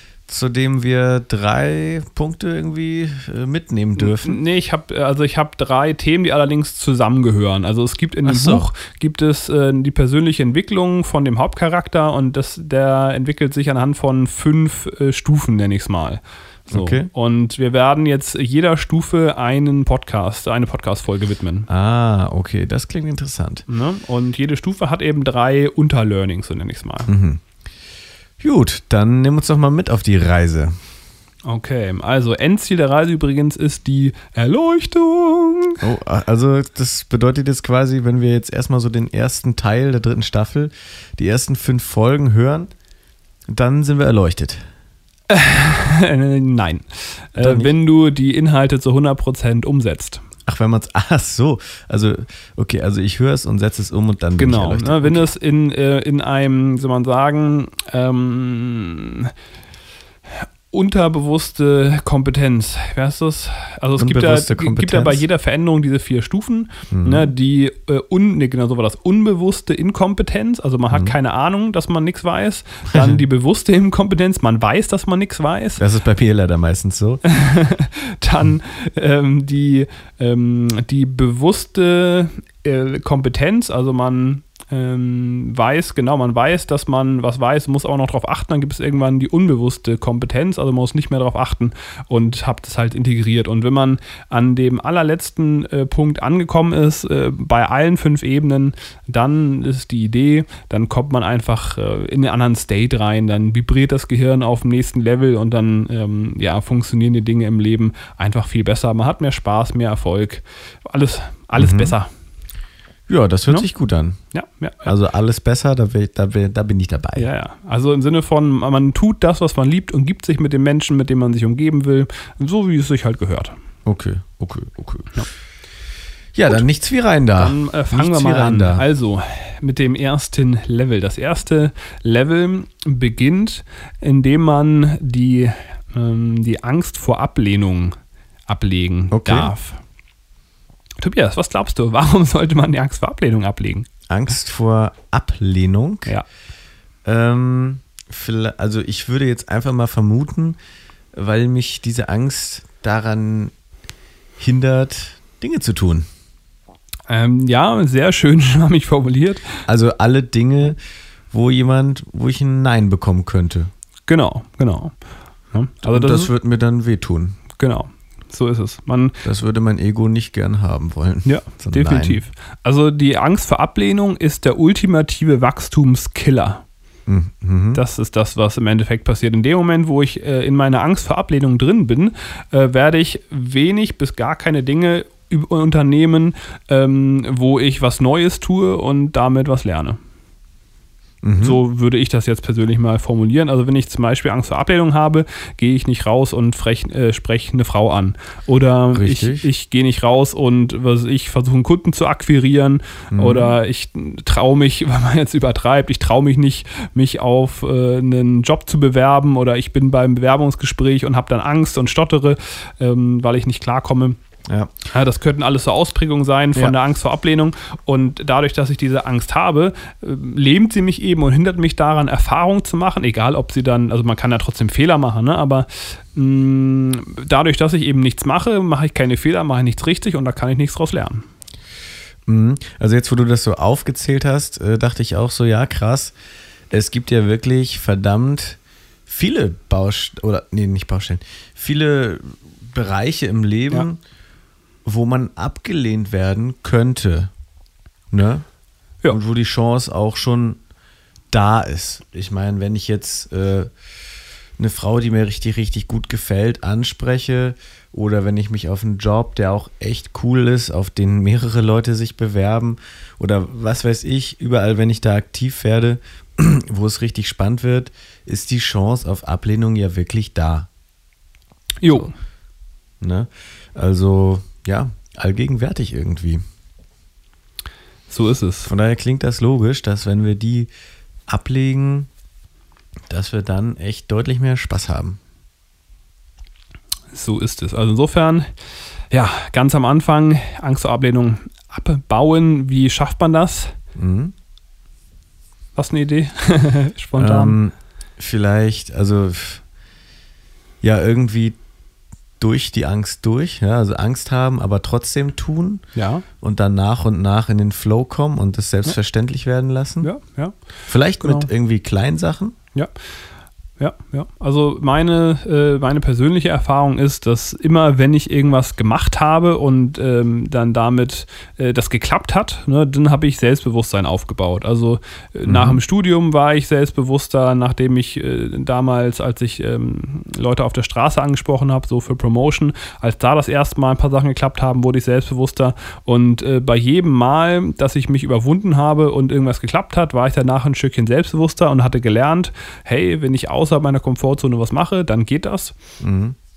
zu dem wir drei Punkte irgendwie äh, mitnehmen dürfen. Nee, ich habe also ich habe drei Themen, die allerdings zusammengehören. Also es gibt in dem so. Buch gibt es äh, die persönliche Entwicklung von dem Hauptcharakter und das der entwickelt sich anhand von fünf äh, Stufen, nenne ich es mal. So. Okay. Und wir werden jetzt jeder Stufe einen Podcast, eine Podcast-Folge widmen. Ah, okay, das klingt interessant. Ne? Und jede Stufe hat eben drei Unterlearnings, so nenne ich es mal. Mhm. Gut, dann nimm uns doch mal mit auf die Reise. Okay, also Endziel der Reise übrigens ist die Erleuchtung. Oh, also das bedeutet jetzt quasi, wenn wir jetzt erstmal so den ersten Teil der dritten Staffel, die ersten fünf Folgen hören, dann sind wir erleuchtet. Nein. Äh, wenn du die Inhalte zu 100% umsetzt. Ach, wenn man es, ach so, also, okay, also ich höre es und setze es um und dann Genau. Ne, wenn okay. es in, äh, in einem, soll man sagen, ähm, unterbewusste Kompetenz. Wer ist das? Also es gibt ja, gibt Kompetenz. bei jeder Veränderung diese vier Stufen. Mhm. Ne, die äh, un, nee, genau so war das, unbewusste Inkompetenz, also man hat Mhm. keine Ahnung, dass man nichts weiß. Dann die bewusste Inkompetenz, man weiß, dass man nichts weiß. Das ist bei mir leider meistens so. Dann ähm, die, ähm, die bewusste äh, Kompetenz, also man ähm, weiß, genau, man weiß, dass man was weiß, muss auch noch darauf achten, dann gibt es irgendwann die unbewusste Kompetenz, also man muss nicht mehr darauf achten und habt es halt integriert. Und wenn man an dem allerletzten äh, Punkt angekommen ist, äh, bei allen fünf Ebenen, dann ist die Idee, dann kommt man einfach äh, in einen anderen State rein, dann vibriert das Gehirn auf dem nächsten Level und dann ähm, ja, funktionieren die Dinge im Leben einfach viel besser. Man hat mehr Spaß, mehr Erfolg, alles, alles Mhm. besser. Ja, das hört Ja. sich gut an. Ja, ja. Also alles besser, da, will, da, will, da bin ich dabei. Ja, ja. Also im Sinne von, man tut das, was man liebt und gibt sich mit den Menschen, mit denen man sich umgeben will, so wie es sich halt gehört. Okay, okay, okay. Ja. Ja, dann nichts wie rein da. Dann äh, fangen wir Nichts wie mal an. da. Also mit dem ersten Level. Das erste Level beginnt, indem man die, ähm, die Angst vor Ablehnung ablegen Okay. darf. Tobias, was glaubst du? Warum sollte man die Angst vor Ablehnung ablegen? Angst vor Ablehnung. Ja. Ähm, also ich würde jetzt einfach mal vermuten, weil mich diese Angst daran hindert, Dinge zu tun. Ähm, ja, sehr schön schwammig formuliert. Also alle Dinge, wo jemand, wo ich ein Nein bekommen könnte. Genau, genau. Ja, also Und das, das, wird mir dann wehtun. genau. So ist es. Man, Das würde mein Ego nicht gern haben wollen. ja, So definitiv. Also die Angst vor Ablehnung ist der ultimative Wachstumskiller. Nein. Mhm. Das ist das, was im Endeffekt passiert. In dem Moment, wo ich äh, in meiner Angst vor Ablehnung drin bin, äh, werde ich wenig bis gar keine Dinge unternehmen, ähm, wo ich was Neues tue und damit was lerne. Mhm. So würde ich das jetzt persönlich mal formulieren. Also wenn ich zum Beispiel Angst vor Ablehnung habe, gehe ich nicht raus und äh, spreche eine Frau an. Oder ich, Richtig. ich gehe nicht raus und was ich versuche einen Kunden zu akquirieren. Mhm. Oder ich traue mich, wenn man jetzt übertreibt, ich traue mich nicht, mich auf äh, einen Job zu bewerben. Oder ich bin beim Bewerbungsgespräch und habe dann Angst und stottere, ähm, weil ich nicht klarkomme. Ja. Ja, das könnten alles so Ausprägungen sein von Ja. der Angst vor Ablehnung. Und dadurch, dass ich diese Angst habe, äh, lähmt sie mich eben und hindert mich daran, Erfahrungen zu machen. Egal, ob sie dann, also man kann ja trotzdem Fehler machen, ne? aber mh, dadurch, dass ich eben nichts mache, mache ich keine Fehler, mache ich nichts richtig und da kann ich nichts draus lernen. Mhm. Also jetzt, wo du das so aufgezählt hast, äh, dachte ich auch so, ja, krass. Es gibt ja wirklich verdammt viele Baustellen, oder nee, nicht Baustellen, viele Bereiche im Leben, Ja. Wo man abgelehnt werden könnte. Ne? Ja. Und wo die Chance auch schon da ist. Ich meine, wenn ich jetzt äh, eine Frau, die mir richtig, richtig gut gefällt, anspreche oder wenn ich mich auf einen Job, der auch echt cool ist, auf den mehrere Leute sich bewerben oder was weiß ich, überall, wenn ich da aktiv werde, wo es richtig spannend wird, ist die Chance auf Ablehnung ja wirklich da. Jo, Ne? Also, ja, allgegenwärtig irgendwie. so ist es. Von daher klingt das logisch, dass wenn wir die ablegen, dass wir dann echt deutlich mehr Spaß haben. So ist es. Also insofern, ja, ganz am Anfang Angst vor Ablehnung abbauen. Wie schafft man das? Mhm. Was eine Idee? Spontan. Ähm, vielleicht, also ja, irgendwie durch die Angst durch, ja, also Angst haben, aber trotzdem tun ja, und dann nach und nach in den Flow kommen und das selbstverständlich werden lassen. ja, ja. Vielleicht Genau. mit irgendwie kleinen Sachen. Ja. Ja, ja. Also meine, äh, meine persönliche Erfahrung ist, dass immer, wenn ich irgendwas gemacht habe und ähm, dann damit äh, das geklappt hat, ne, dann habe ich Selbstbewusstsein aufgebaut. Also äh, nach dem Studium war ich selbstbewusster, nachdem ich äh, damals, als ich ähm, Leute auf der Straße angesprochen habe, so für Promotion, als da das erste Mal ein paar Sachen geklappt haben, wurde ich selbstbewusster. Und äh, bei jedem Mal, dass ich mich überwunden habe und irgendwas geklappt hat, war ich danach ein Stückchen selbstbewusster und hatte gelernt, hey, wenn ich außerhalb meiner Komfortzone was mache, dann geht das. Mhm.